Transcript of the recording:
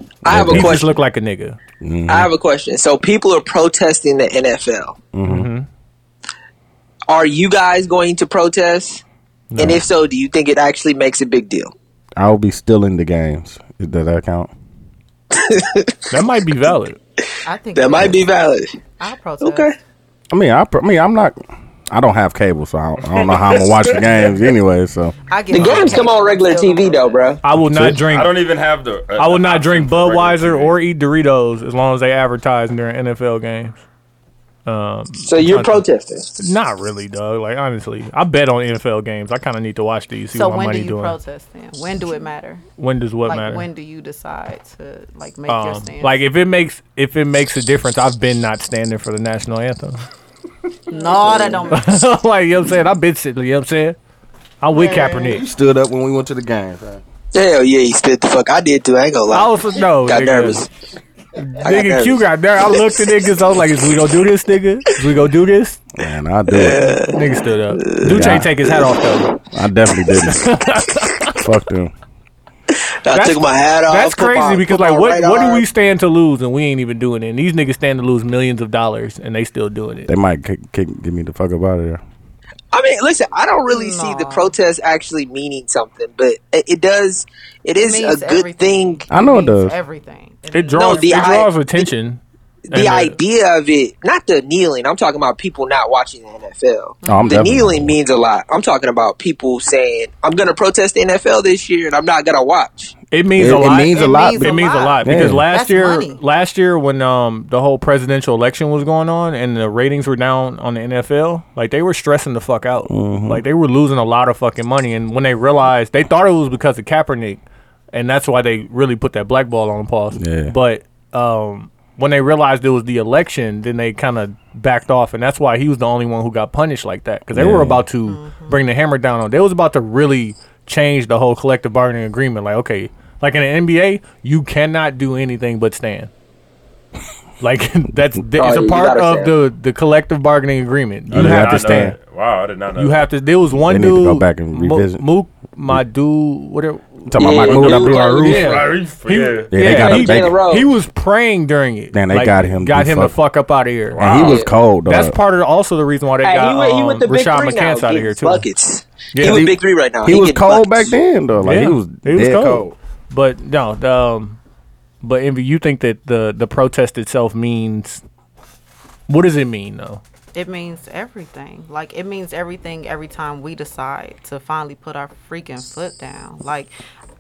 I have a He just question. looked like a nigga. I have a question. So people are protesting the NFL. Mm-hmm. Are you guys going to protest? And if so, do you think it actually makes a big deal? I'll be stealing the games. Does that count? That might be valid. I think That might be valid. I protest. Okay. I mean, I, pr- I mean, I'm not. I don't have cable, so I don't, I don't know how I'm gonna watch the games anyway. So I get The it. games come on regular TV though, bro. I will not drink. I don't even have the. uh, I will the not option drink for regular Budweiser TV. or eat Doritos as long as they advertise during NFL games. So you're protesting. Not really, dog. Like honestly, I bet on NFL games. I kind of need to watch these. See So what my when do money you doing. protest then? When do it matter? when does what like matter? when do you decide to like make your Um, stand? like if it makes if it makes a difference, I've been not standing for the national anthem. no, that don't. matter. like you know what I'm saying, I've been sitting. You know what I'm saying, I'm with Kaepernick. stood up when we went to the game. Hell yeah, he spit the fuck. I did too. I ain't gonna lie. I was no got nigga. nervous. I got Nigga Q nervous. got there. I looked at niggas. I was like, "Is we gonna do this, nigga? Is we gonna do this?" Man, I do it. Nigga stood up. Duce Yeah. take his hat off though. I definitely didn't. Fuck them. I That's- took my hat off. That's put crazy my- because put my like, what right what do arm- we stand to lose and we ain't even doing it? And these niggas stand to lose millions of dollars and they still doing it. They might kick, kick, get me the fuck up out of there. I mean, listen, I don't really see the Nah. protest actually meaning something, but it, it does. It is a means good everything. thing. I know it means does. everything. It means- draws the it I- draws attention. The And, uh, idea of it, not the kneeling. I'm talking about people not watching the NFL. Oh, I'm the definitely- kneeling means a lot. I'm talking about people saying, "I'm going to protest the NFL this year, and I'm not going to watch." It means It, a it lot. means a It lot. means It a means a lot. lot Yeah. because last That's year, money. last year when um the whole presidential election was going on and the ratings were down on the NFL, like they were stressing the fuck out. Mm-hmm. Like they were losing a lot of fucking money, and when they realized, they thought it was because of Kaepernick, and that's why they really put that black ball on pause. Yeah. But um, when they realized it was the election, then they kind of backed off, and that's why he was the only one who got punished like that because they were Yeah. about to bring the hammer down on. They was about to really change the whole collective bargaining agreement. Like, okay, like in the NBA, you cannot do anything but stand. Like that's that Oh, it's a you part gotta of stand. the the collective bargaining agreement. You you have Oh, have to I know stand. that. Wow, I did not know. you that. have to. There was one They need dude. to go back and Mo- revisit. Mook, my dude, whatever. talking Yeah, about Mahmoud yeah, Abdul yeah. Aruf. Yeah. Arif, He- yeah. Yeah, they got he him. did a They, row. He was praying during it. Man, they got him Got to him to fuck- fuck up out of here. and he Oh, was cold. Dog. That's part of also the reason why they Hey, got he, with, he um, with the big Rashad three now, McCants out of getting here too. Buckets. Yeah. he with He- big three right now. He, was getting cold back buckets. then, though. Like he was dead cold. But no, the, um, but Envy, you think that the the protest itself means what does it mean though? It means everything. Like it means everything every time we decide to finally put our freaking foot down. Like